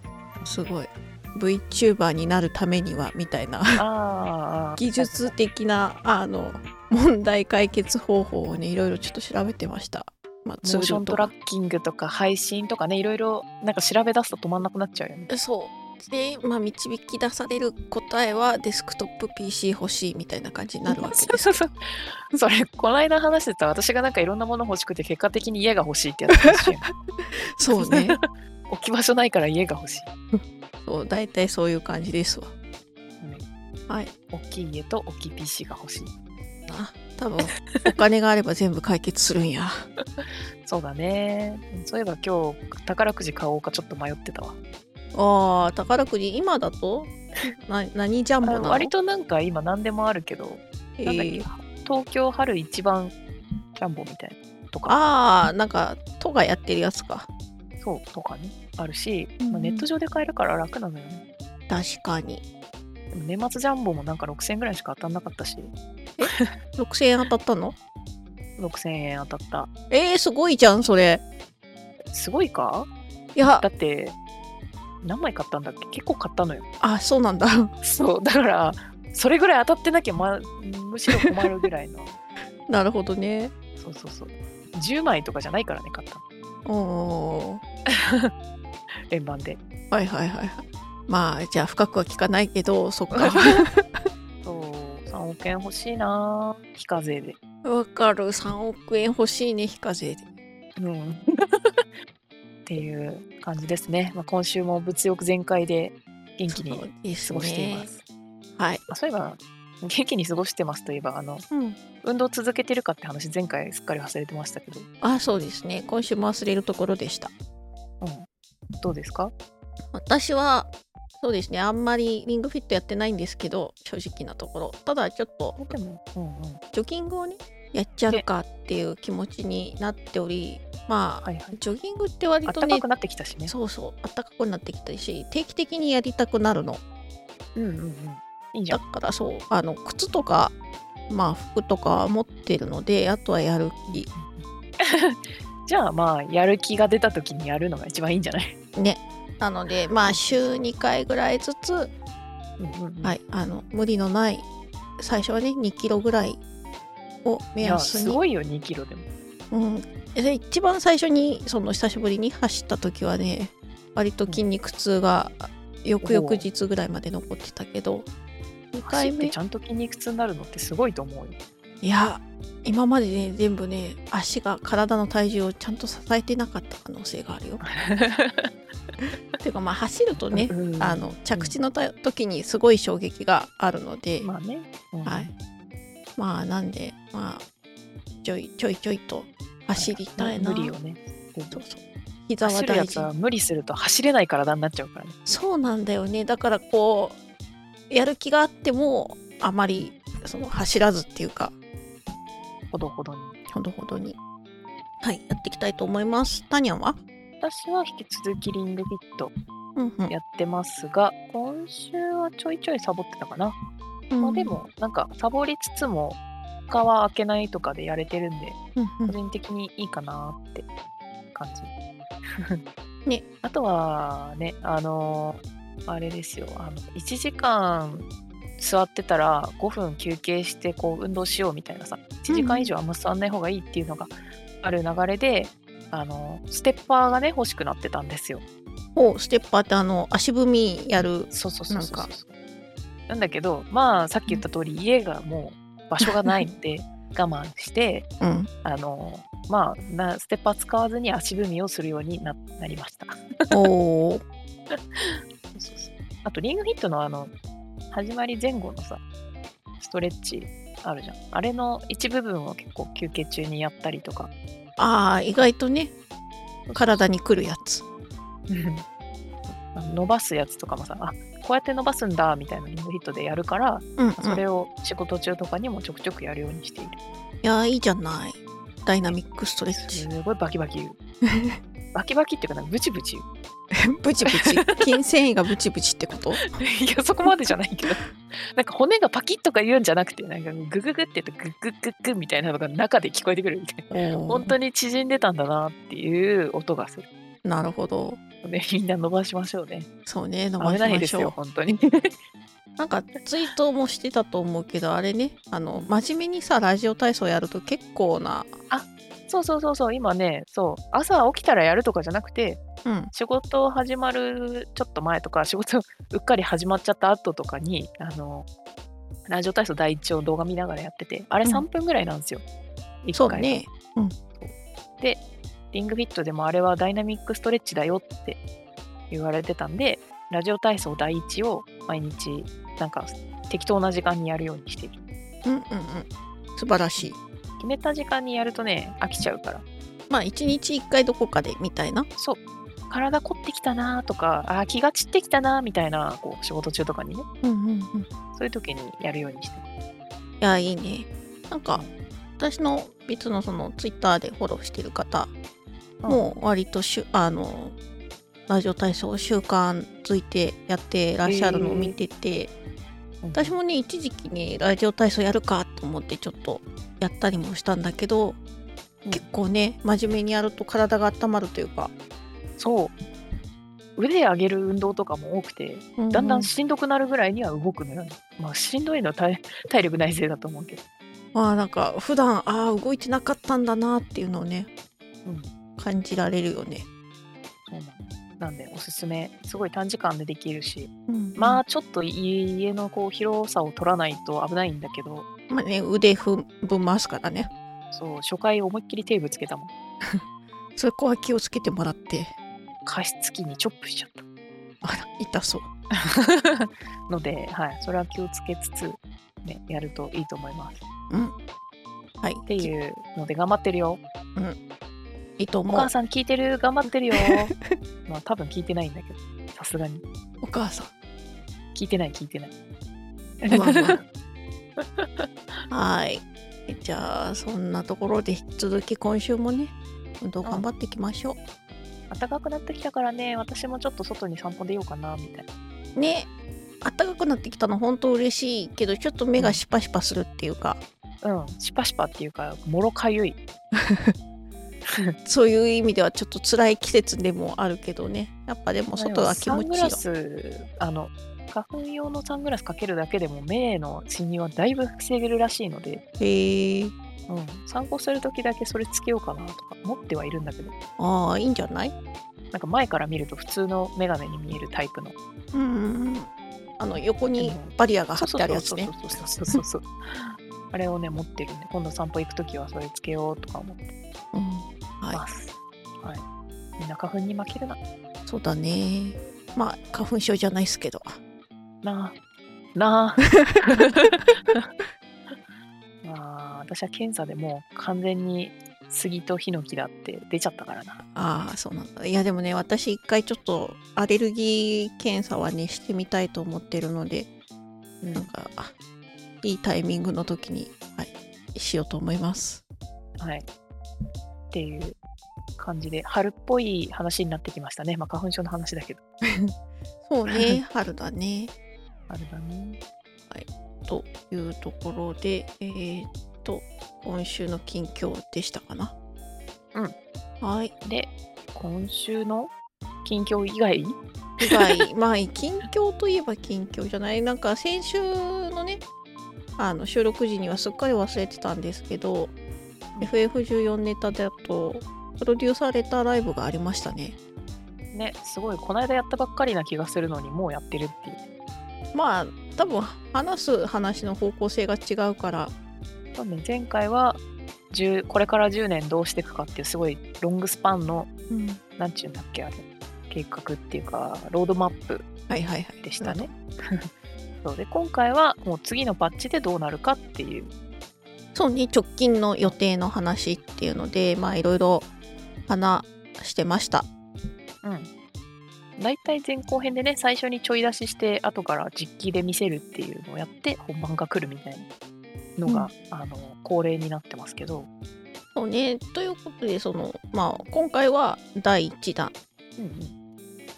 すごい VTuber になるためにはみたい なあーあー技術的なあの問題解決方法をねいろいろちょっと調べてました、まあ、モーショントラかッキングとか配信とかねいろいろなんか調べ出すと止まんなくなっちゃうよねそうで、まあ、導き出される答えはデスクトップ PC 欲しいみたいな感じになるわけです そうそうそうそれこの間話してた私がなんかいろんなもの欲しくて結果的に家が欲しいってやつですよ そう ね置き場所ないから家が欲しい、そう大体そういう感じですわはい大きい家と大きい PC が欲しいあ多分お金があれば全部解決するん やそうだねそういえば今日宝くじ買おうかちょっと迷ってたわあー宝くじ今だとな何ジャンボなあの割となんか今何でもあるけどえなんだっけー東京春一番ジャンボみたいなとかあーなんか都がやってるやつかそうとかねあるし、うんまあネット上で買えるから楽なのよね確かにでも年末ジャンボもなんか6000円ぐらいしか当たんなかったし6000円当たったの6000円当たったえー、すごいじゃんそれすごいかいやだって何枚買ったんだっけ結構買ったのよあそうなんだ そうだからそれぐらい当たってなきゃ、ま、むしろ困る ぐらいのなるほどねそうそうそう10枚とかじゃないからね買ったのおー円盤ではいはいはいはいまあじゃあ深くは聞かないけどそっ かそう3億円欲しいなぁ非課税でわかる3億円欲しいね非課税でうん っていう感じですね、まあ、今週も物欲全開で元気に過過ごしていますはい、あそういえば元気に過ごしてますといえばあのうん、運動続けてるかって話前回すっかり忘れてましたけど、あそうですね今週も忘れるところでしたうん、どうですか私はそうですねあんまりリングフィットやってないんですけど正直なところただちょっとでも、うんうん、ジョギングをねやっちゃうかっていう気持ちになっておりまあはいはいジョギングって割と暖ねかくなってきたしねそうそうあったかくなってきたし定期的にやりたくなるのうんうんうんいいんじゃだんからそうあの靴とかまあ服とか持ってるのであとはやる気じゃあまあやる気が出た時にやるのが一番いいんじゃない、、ねなのでまあ週2回ぐらいずつはいい、あの無理のない最初はね2キロぐらいを目いや安すに、ごいよ2キロでもうん、で一番最初にその久しぶりに走った時はね割と筋肉痛が翌々日ぐらいまで残ってたけど2走回っ目てちゃんと筋肉痛になるのってすごいと思うよいや今までね全部ね足が体の体重をちゃんと支えてなかった可能性があ るよ。ていうかまあ走るとね、うんあの着地のた時にすごい衝撃があるので、まあね、うんはい。まあなんでまあちょいちょいちょいと走りたいな。無理よねそうそう膝は走るや大つ事。は無理すると走れない体になっちゃうからねそうなんだよね。だからこうやる気があってもあまりその走らずっていうかほどほどにほどほどに。はい、やっていきたいと思います。タニャンは私は引き続きリングフィットうんうんやってますが、今週はちょいちょいサボってたかな。まあで、も、なんかサボりつつも、他は開けないとかでやれてるんで、うんうん個人的にいいかなって感じ。 ね、あとはね、あのーあれですよ、あの1時間座ってたら5分休憩してこう運動しようみたいなさ、1時間以上あんま座んない方がいいっていうのがある流れで、あのーステッパーがね、欲しくなってたんですよ。おステッパーってあの足踏みやるそうそうそうそうなんかなんだけど、まあさっき言った通り、家がもう場所がないの で、我慢して、 うんあのまあなステッパー使わずに足踏みをするようにななりました。おーあとリングフィットのあの始まり前後のさストレッチあるじゃん。あれの一部分を結構休憩中にやったりとか。あー意外とね体にくるやつあの伸ばすやつとかもさあこうやって伸ばすんだみたいなリングフィットでやるからうん、うん、それを仕事中とかにもちょくちょくやるようにしているいやーいいじゃないダイナミックストレッチすごいバキバキ言うバキバキっていうかなんかブチブチ言う ブチブチ筋繊維がブチブチってこと いや、そこまでじゃないけど。なんか骨がパキッとか言うんじゃなくて、なんかグググって言うとグッグッグッグッみたいなのが中で聞こえてくるみたいな。本本当に縮んでたんだなっていう音がする。なるほどね、みんな伸ばしましょうね。そうね伸ば危しないまでしすょよ、う本当に。 なんかツイートもしてたと思うけどあれねあの真面目にさラジオ体操やると結構なそうそうそうそう、今ね、そう、朝起きたらやるとかじゃなくて、うん仕事始まるちょっと前とか、仕事うっかり始まっちゃった後とかに、あの、ラジオ体操第一を動画見ながらやってて、あれうん3分ぐらいなんですよ。一そう回ねリングフィットでもあれはダイナミックストレッチだよって言われてたんで、ラジオ体操第一を毎日、なんか適当な時間にやるようにしてる。うんうんうん素晴らしい決めた時間にやるとね、飽きちゃうから。まあ一日一回どこかでみたいなそう。体凝ってきたなとか、あー気が散ってきたなみたいな、こう仕事中とかにね、うんうんうんそういう時にやるようにしてる。いやいいねなんか私の別のそのツイッターでフォローしてる方うんもう割としゅあのラジオ体操を習慣づいてやってらっしゃるのを見てて、私もね一時期ねラジオ体操やるかと思ってちょっとやったりもしたんだけど、うん結構ね真面目にやると体が温まるというか、そう。腕上げる運動とかも多くて、だんだんしんどくなるぐらいには動くのよ、ね。まあ、しんどいのは体体力ないせいだと思うけど。まあなんか普段ああ動いてなかったんだなっていうのをね、うん感じられるよね。そうなのなんでおすすめすごい短時間でできるしうんまあちょっと家のこう広さを取らないと危ないんだけどまあね腕ふんぶん回すからねそう初回思いっきりテープつけたもんそこは気をつけてもらって 加湿器にチョップしちゃったあら痛そうので、はい、それは気をつけつつ、ね、やるといいと思いますっうんはいてういうので頑張ってるよいいと思おう母さん聞いてる頑張ってるよ まあ多分聞いてないんだけどさすがにお母さん聞いてない聞いてないまあ まあはいじゃあそんなところで引き続き今週もね運動頑張っていきましょ暖かくなってきたからね私もちょっと外に散歩出ようかなみたいなうね暖かくなってきたの本当嬉しいけどちょっと目がシパシパするっていうか、うんシパシパっていうかもろかゆいそういう意味ではちょっと辛い季節でもあるけどねやっぱでもまあで外もは気持ちいいサよングラスあの花粉用のサングラスかけるだけでも目への侵入はだいぶ防げるらしいので、へえうん、散歩する時だけそれつけようかなとか持ってはいるんだけどああいいんじゃないなんか前から見ると普通の眼鏡に見えるタイプのうんうんうんあの横にでもバリアが張そうっそてあうるそやうつそうね。そうそうそうあれをね持ってるんで今度散歩行く時はそれつけようとか思ってうんは、ます、はいみんな花粉に負けるないそうだね。まあ花粉症じゃないですけど。なあなあ まあ私は検査でもう完全に杉とヒノキだって出ちゃったからなああそうなんだ。いやでもね私一回ちょっとアレルギー検査はねしてみたいと思ってるので、うんなんかあいいタイミングの時にはいしようと思います。はいっていう感じで春っぽい話になってきましたね、まあ、花粉症の話だけどそうね春だねあれだねというところでえーっと今週の近況でしたかなうんはいで今週の近況以外以外 まあ近況といえば近況じゃないなんか先週のねあの収録時にはすっかり忘れてたんですけど、FF14 ネタだとプロデューサーレターライブがありましたねねすごいこの間やったばっかりな気がするのにもうやってるっていうまあ多分話す話の方向性が違うからそうね前回は10これから10年どうしていくかっていうすごいロングスパンのなんちゅうんだっけあれ計画っていうかロードマップはいはいはいでしたね。 そうで今回はもう次のパッチでどうなるかっていうそうね直近の予定の話っていうのでまあいろいろ話してましたうん、大体前後編でね最初にちょい出しして後から実機で見せるっていうのをやって本番が来るみたいなのが、あの恒例になってますけど、そうねということでそのまあ今回は第1弾うんうん